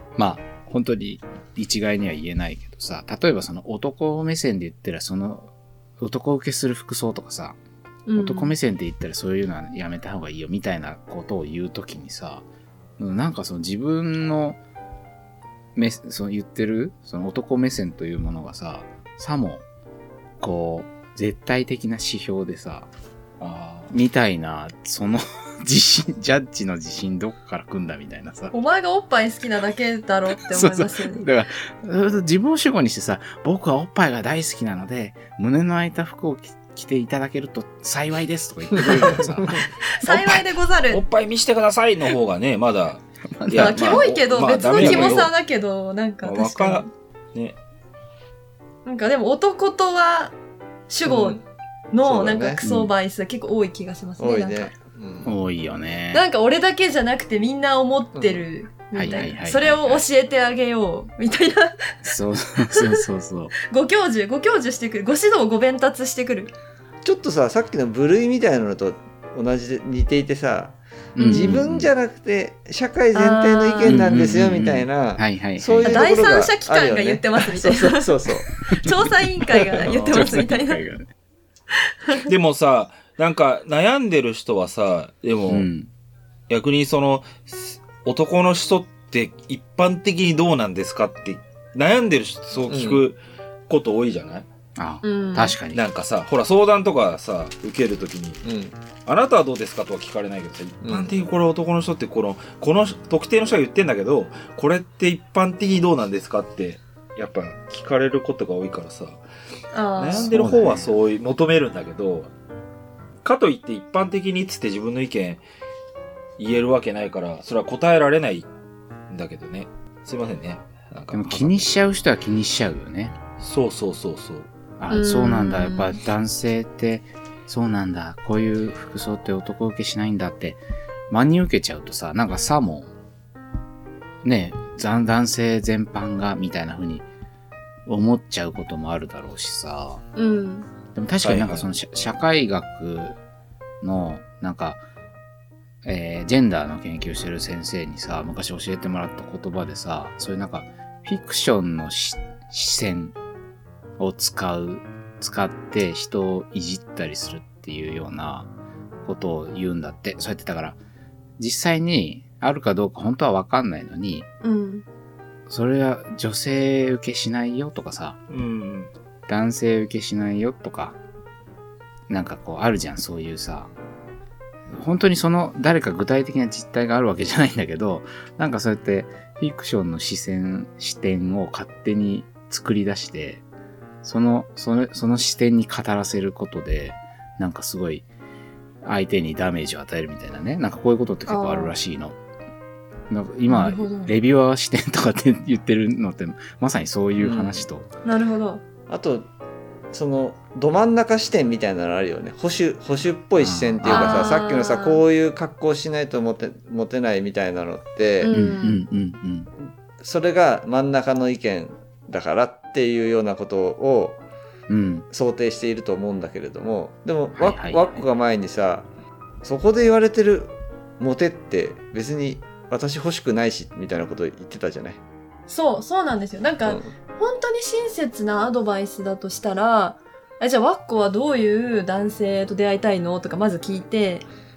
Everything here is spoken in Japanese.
まあ本当に一概には言えないけどさ、例えばその男目線で言ったらその、男受けする服装とかさ、うん男目線で言ったらそういうのはやめた方がいいよみたいなことを言うときにさ、うんなんかその自分の目、その言ってる、その男目線というものがさ、さも、こう、絶対的な指標でさ、あみたいな、その 自信、ジャッジの自信どこから来んだみたいなさ。お前がおっぱい好きなだけだろって思いますよね。だから、自分を主語にしてさ、僕はおっぱいが大好きなので、胸の開いた服を着着ていただけると幸いですとか言ってくれるからさ、幸いでござーおっ。るぱい見してくださいの方がね、まだ。いまあ、キモいけど、まあ別ダのメだキけどモさだけど、なんかまあ確からねに。なんかでも男とは主語うのんなんそうだかねクソバイス結構多い気がしますね。多いなんねか、うん多いよね。なんか俺だけじゃなくてみんな思ってるみうんたはいはいはいいはな。いそれを教えてあげようみたいな。そうそうそうそう。ご教授、ご教授してくる。ご指導、ご弁達してくる。ちょっとささっきの部類みたいなのと同じで似ていてさ自分じゃ、ゃなくて社会全体の意見なんですよあーみたいはないはい、はい。そういうところが第三者機ある関よがね言ってますみたそいうな。そうそうそう調査委員会が言ってます みたいな。でもさ、なんか悩んでる人はさ、でも、うん。逆にその、す男の人って一般的にどうなんですかって、悩んでる人そう聞くこと多いじゃない、あ、うん確かに。なんかさ、ほら相談とかさ、受けるときに、うんあなたはどうですかとは聞かれないけどさ、一般的にこれ男の人ってこの、この特定の人が言ってんだけど、これって一般的にどうなんですかって、やっぱ聞かれることが多いからさ、あ悩んーでる方はそういう求めるんだけど、かといって一般的にっつって自分の意見言えるわけないから、それは答えられないんだけどね。すいませんね。なんかでも気にしちゃう人は気にしちゃうよね。そうそうそうそう。あ、うんそうなんだ。やっぱ男性って、そうなんだ。こういう服装って男受けしないんだって、真に受けちゃうとさ、なんかさも、ねえ、ざん男性全般が、みたいな風に思っちゃうこともあるだろうしさ。うん。でも確かになんかはいはいその社社会学のなんか、えージェンダーの研究してる先生にさ昔教えてもらった言葉でさそういうなんかフィクションのし視線を使う使って人をいじったりするっていうようなことを言うんだってそうやってだから実際にあるかどうか本当はわかんないのにうん。それは女性受けしないよとかさうん。男性受けしないよとかなんかこうあるじゃん、そういうさ。本当にその誰か具体的な実態があるわけじゃないんだけど、 なんかそうやってフィクションの視線、視点を勝手に作り出して、その、その、その視点に語らせることで、なんかすごい相手にダメージを与えるみたいなね。なんかこういうことって結構あるらしいの。なんかな今るほど、レビュアー視点とかって言ってるのって、まさにそういう話と。なるほど。あとそのど真ん中視点みたいなのあるよね保守保守っぽい視線っていうかさあーさっきのさこういう格好しないとモテモテないみたいなのって、うんうん、うん、うん、うん。それが真ん中の意見だからっていうようなことをうん。想定していると思うんだけれどもでもはいわはいわっこが前にさそこで言われてるモテって別に私欲しくないしみたいなこと言ってたじゃない。そう、そうなんですよ。なんか、うん本当に親切なアドバイスだとしたら、えじゃあ、ワッコはどういう男性と出会いたいのとかまず聞いて、